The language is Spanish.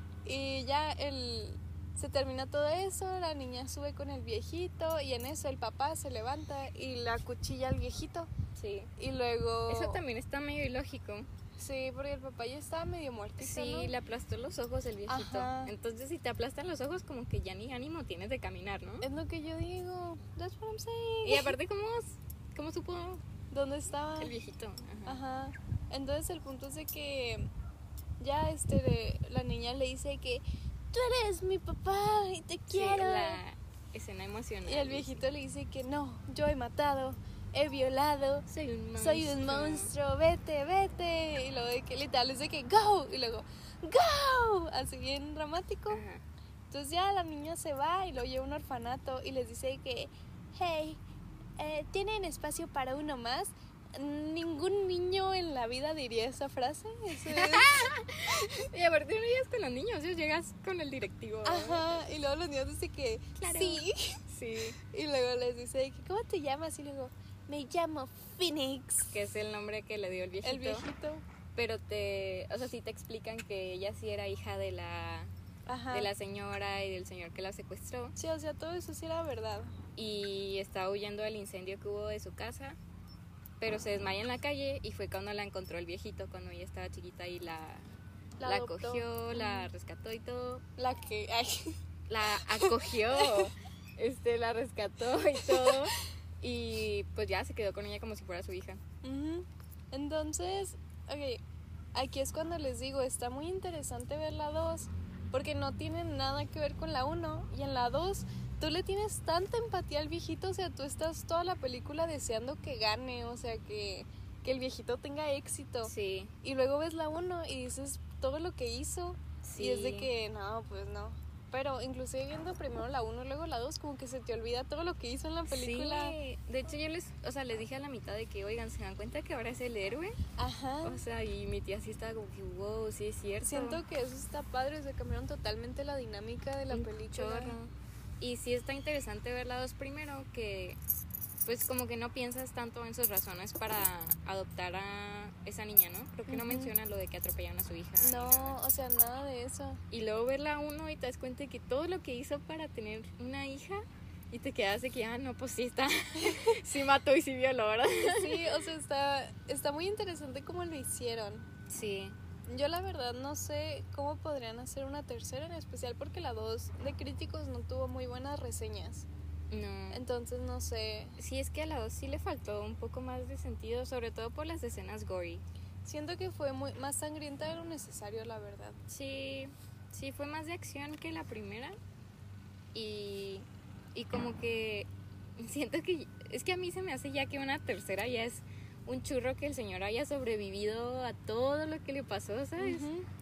Y ya el, se termina todo eso, la niña sube con el viejito y en eso el papá se levanta y la cuchilla al viejito. Sí. Y luego... Eso también está medio ilógico. Sí, porque el papá ya estaba medio muerto. Sí, le aplastó los ojos el viejito. Ajá. Entonces, si te aplastan los ojos, como que ya ni ánimo tienes de caminar, ¿no? Es lo que yo digo. That's what I'm saying. Y aparte, ¿cómo, cómo supo ¿Dónde estaba? el viejito? Ajá. Ah. Ajá. Entonces el punto es de que ya este de- la niña le dice que tú eres mi papá y te Sí, quiero. la escena emocional. Y el viejito le dice que no, yo he matado, he violado, Soy un monstruo. soy un monstruo, vete, vete. Y luego de que literal es de que go y luego go, así bien dramático. Ajá. Entonces ya la niña se va y lo lleva a un orfanato y les dice que, hey, eh, ¿tienen espacio para uno más? Ningún niño en la vida diría esa frase. Eso es- Y aparte, no llegas con los niños, ya llegas con el directivo. Ajá. Y luego los niños dicen que, Claro. sí. Sí, Y luego les dice, que, ¿cómo te llamas? Y luego, me llamo Phoenix. que es el nombre que le dio el viejito. El viejito. Pero te, o sea, sí te explican que ella sí era hija de la, Ajá. de la señora y del señor que la secuestró. Sí, o sea, todo eso sí era verdad. y estaba huyendo del incendio que hubo de su casa, pero se desmaya en la calle y fue cuando la encontró el viejito, cuando ella estaba chiquita y la, la, adoptó. cogió, la rescató y todo. La que... ay, La acogió, este, la rescató y todo. Y pues ya se quedó con ella como si fuera su hija. Ujú. Entonces, ok, aquí es cuando les digo, está muy interesante ver la 2, porque no tiene nada que ver con la 1, y en la 2 tú le tienes tanta empatía al viejito, o sea, tú estás toda la película deseando que gane, o sea, que, que el viejito tenga éxito, Sí, y luego ves la 1 y dices todo lo que hizo, sí. y es de que, no, pues no. Pero inclusive viendo primero la 1, luego la 2, como que se te olvida todo lo que hizo en la película. Sí. De hecho, yo les, o sea, les dije a la mitad de que, oigan, ¿se dan cuenta que ahora es el héroe? Ajá. O sea, y mi tía sí estaba como que, wow, sí es cierto. Siento que eso está padre, se cambiaron totalmente la dinámica de la un película. chorro. Y sí está interesante ver la dos primero, que pues como que no piensas tanto en sus razones para adoptar a esa niña, ¿no? Creo que no Ujú. menciona lo de que atropellaron a su hija. ni No, nada. o sea, nada de eso. Y luego ver la uno y te das cuenta de que todo lo que hizo para tener una hija y te quedas de que, ah, no, pues sí está, sí mató y sí violó, ¿verdad? Sí, o sea, está, está muy interesante cómo lo hicieron. Sí, Yo la verdad no sé cómo podrían hacer una tercera, en especial porque la 2 de críticos no tuvo muy buenas reseñas. no. Entonces no sé. Sí, es que a la dos sí le faltó un poco más de sentido, sobre todo por las escenas gory. Siento que fue muy, más sangrienta de lo necesario, la verdad. Sí, sí, fue más de acción que la primera. Y, y como que siento que es que a mí se me hace ya que una tercera ya es un churro que el señor haya sobrevivido a todo lo que le pasó, ¿sabes? Ujú.